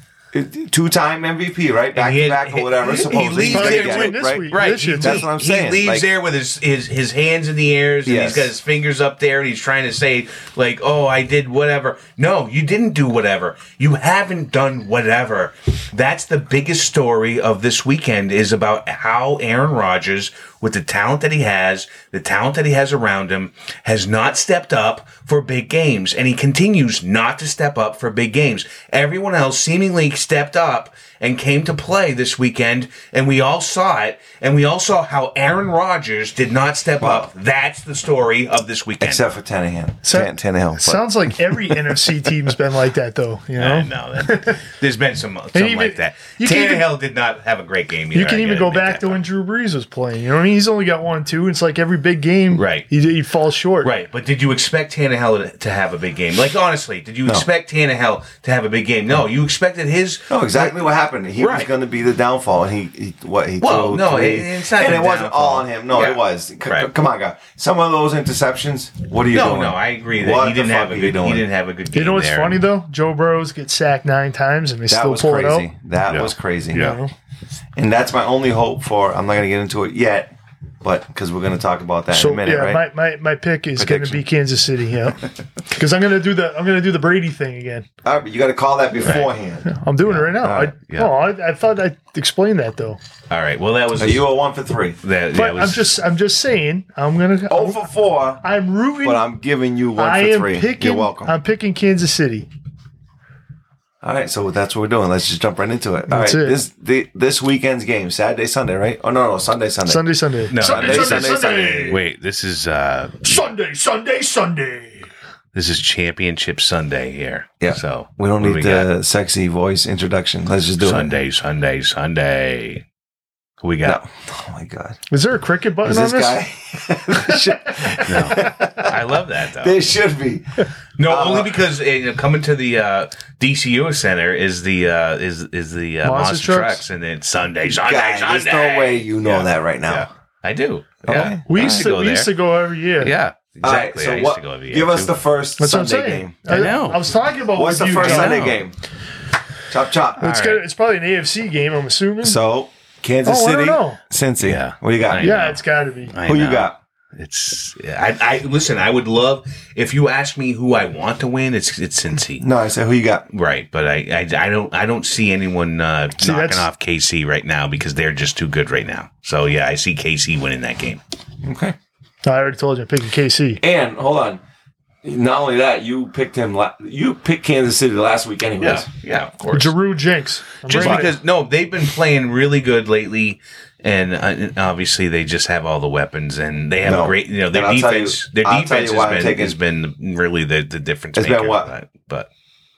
two time MVP, right? Back he to had- back or whatever. he- he supposed leaves to there get, to win this week. Right, This year, he- that's what I'm he saying, leaves like- there with his, his his hands in the air, and Yes. he's got his fingers up there, and he's trying to say like, "Oh, I did whatever." No, you didn't do whatever. You haven't done whatever. That's the biggest story of this weekend is about how Aaron Rodgers, with the talent that he has, the talent that he has around him, has not stepped up for big games, and he continues not to step up for big games. Everyone else seemingly stepped up and came to play this weekend, and we all saw it, and we all saw how Aaron Rodgers did not step up. That's the story of this weekend. Except for Tannehill. So- Tan- Tannehill. but- Sounds like every NFC team's been like that, though. You know, I know. that- There's been some something even- like that. you can even- Tannehill did not have a great game. Either, You can I even gotta go admit back that. to when Drew Brees was playing. You know what I mean? He's only got one, two. It's like every big game, Right. He, he falls short. Right, but did you expect Tannehill to- to have a big game? Like honestly, did you expect Tannehill to have a big game? No, you expected his. No, exactly what happened. He was Right. going to be the downfall, and he, he what he Well, threw no, three. it- it's not and the it wasn't all downfall. on him. No, Yeah. it was. C- c- Right. Come on, guy. Some of those interceptions. What are you No, doing? no, I agree that What he didn't the fuck have a are you good. He doing? didn't have a good game. You know what's there. funny though? Joe Burrows gets sacked nine times and they That still was pull it out. crazy. That Yeah. was crazy. Yeah. You know? And that's my only hope for. I'm not going to get into it yet, but because we're going to talk about that in So a minute, yeah, right? my, my, my pick is going to Prediction. be Kansas City. Yeah, because I'm going to do the I'm going to do the Brady thing again. all right, but you got to call that beforehand. I'm doing it right now. Alright, I, yeah. oh, I, I thought I explained that though, All right, well that was Are you a one for three? that, but that was, I'm just I'm just saying I'm going to. Oh for four, I'm rooting. but I'm giving you one I for am three. picking. You're welcome. I'm picking Kansas City. All right, so that's what we're doing. Let's just jump right into it. All right, That's it. this the, this weekend's game, Saturday, Sunday, right? Oh no, no, Sunday, Sunday. Sunday, Sunday. No, Sunday, Sunday, Sunday, Sunday, Sunday, wait. This is uh, Sunday, Sunday, Sunday. this is Championship Sunday here. Yeah. So we don't what need got? the sexy voice introduction. Let's just do it. Sunday, Sunday, Sunday. Who we got? No. Oh my god, Is there a cricket button is on this this? guy? There should- I love that though. there should be. No, Uh, only because uh, you know, coming to the uh, DCU Center is the uh, is is the uh, Monster monster, Trucks? trucks. and then Sunday, Sunday, Guy, Sunday. there's no way you know Yeah. that right now. Yeah. I do. Okay. Yeah. We I used to, go we used there. to go every year. Yeah, All right, Exactly. I used so what, to go every year. give us too. the first That's what I'm Sunday saying. game. I know. I was talking about What's the with you, first John. Sunday game? Chop chop. It's All gonna, right. it's probably an AFC game. I'm assuming. So Kansas Oh, I don't City, know. Cincy. Yeah. What do you got? Yeah. yeah, it's got to be. I Who you know. got? It's I, I listen. I would love if you ask me who I want to win. It's it's Cincy, No, I said who you got. right? But I I, I don't I don't see anyone uh, See, knocking that's- off KC right now because they're just too good right now. So yeah, I see KC winning that game. Okay. I already told you I'm picking KC. And hold on. Not only that, you picked him. La- you picked Kansas City last week, anyways. yeah, of course. Giroux Jinx. I'm just bringing it. because no, they've been playing really good lately, and uh, and obviously they just have all the weapons and they have No. a great. You know And their I'll tell defense. you- their I'll tell defense you why I'm has been, taking- has been really the the difference. It's It's been what? but